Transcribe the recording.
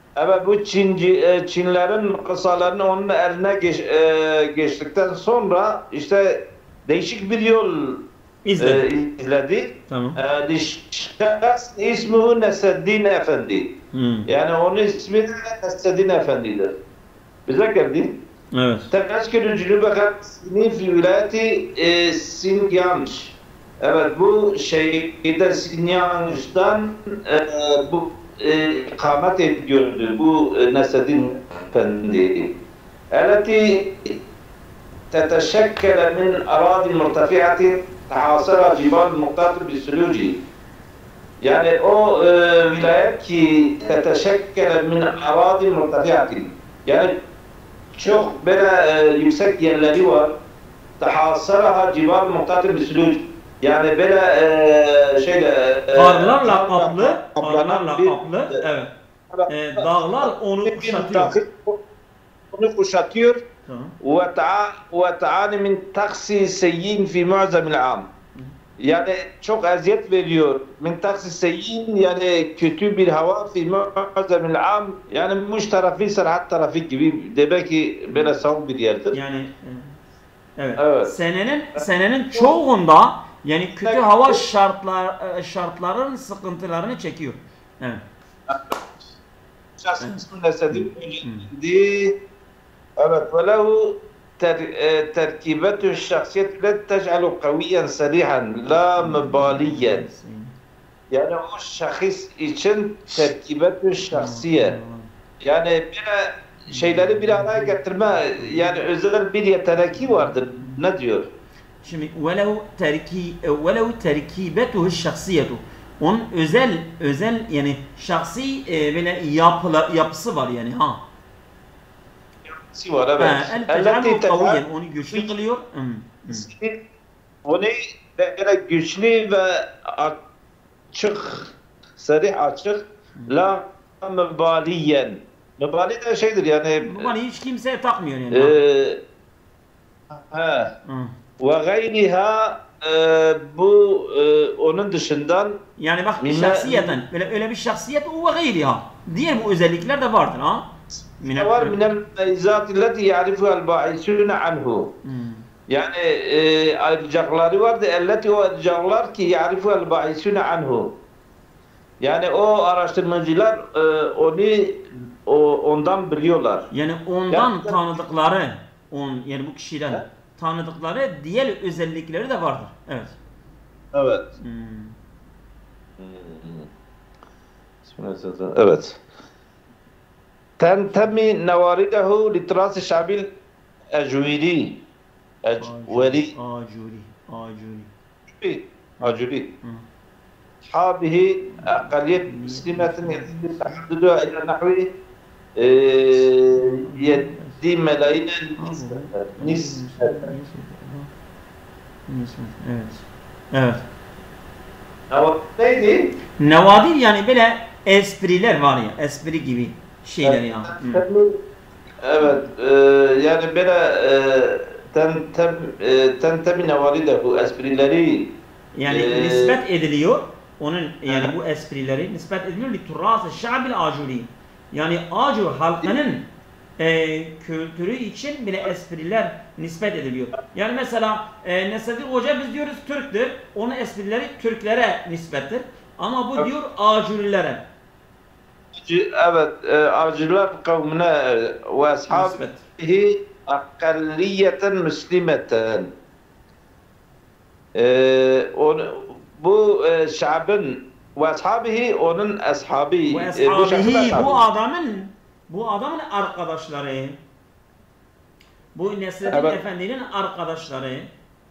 Evet bu Çinci, e, Çinlerin kısalarını onun eline geç, e, geçtikten sonra işte değişik bir yol e, izledi. E, izledi. Tamam. E, şahs ismi Neseddin Efendi. Yani onun ismi de Neseddin Efendi'dir. Bize geldi. Evet. Teşekkür Cülübe Sini fi vilayeti e, Sinyanj. Evet bu şeyde Sinyanj'dan e, bu e, ikamet ediyordu bu e, Neseddin Efendi. Eleti تتشكل من أراضي مرتفعة تحاصرها جبال مقتطع بالثلوج Yani o e, vilayet ki teteşekkele min avadi murtafiatin. Yani çok böyle e, yüksek yerleri var. Tahassaraha civar muhtatir bislüc. Yani böyle e, şeyle... E, e karlarla kaplı, karlarla kaplı, evet. E, dağlar onu kuşatıyor. Onu kuşatıyor. Ve ta'ani min taksi seyyin fi mu'zamil am yani çok eziyet veriyor. Min taksiseyyin yani kötü bir hava fi muazzemil am yani muş tarafı serhat tarafı gibi demek ki böyle soğuk bir yerdir. Yani e, evet. Evet. Senenin senenin çoğunda yani kötü hava şartlar e, şartların sıkıntılarını çekiyor. Evet. Şahsın nesedim di evet ve lehu ter, e, terkibetu şahsiyet la tec'alu kaviyen sarihan la mübaliyen. Yani o şahıs için terkibetu şahsiye. Yani böyle şeyleri bir araya getirme yani özel bir yeteneği vardır. Ne diyor? Şimdi velev terki velev terkibetuhu şahsiyetu. Onun özel özel yani şahsi e, böyle yapıla, yapısı var yani ha. El tec'alu Elleti kaviyen tec'al- onu güçlü kılıyor. Onu böyle güçlü ve açık, sarih açık, la mübaliyen. Mübali de şeydir yani bana hiç kimseye takmıyor yani. e, ha. Ve gayriha e, bu e, onun dışından Yani bak şahsiyeten böyle öyle bir şahsiyet o ve gayriha. Diğer bu özellikler de vardır ha. Mine- var minel meyzat illeti ya'rifuha el-ba'isûne anhu. Hı. Yani e, ayrıcakları vardı. Elleti o ayrıcaklar ki ya'rifu el ba'isune anhu. Yani o araştırmacılar e, onu o, ondan biliyorlar. Yani ondan Ya- tanıdıkları, on yani bu kişiden He? tanıdıkları diğer özellikleri de vardır. Evet. Evet. Hmm. Evet. تنتمي نوارده لتراث الشعب الأجويري. أجوري آجوري آجوري. آجوري أصحابه أقلية مسلمة تحددها إلى نحو آه، يدي ملايين نسبة نسبة Evet. Navadir yani böyle espriler var ya, espri gibi. Şeyler ya. Hı. Evet, e, yani böyle e, tentem, e, tentemi nevalidehu esprileri Yani Ee, nispet ediliyor. Onun yani bu esprileri nispet ediliyor li turras şabil acuri. Yani acur halkının e, kültürü için bile espriler nispet ediliyor. Yani mesela e, Nesedin Hoca biz diyoruz Türktür. Onun esprileri Türklere nispettir. Ama bu diyor acurilere evet e, avcılar kavmine e, ve ashabihi akalliyeten müslimeten e, bu e, şabın ve ashabihi onun ashabi Ve e, bu adamın bu adamın arkadaşları. Bu Nesreddin Evet. Efendi'nin arkadaşları.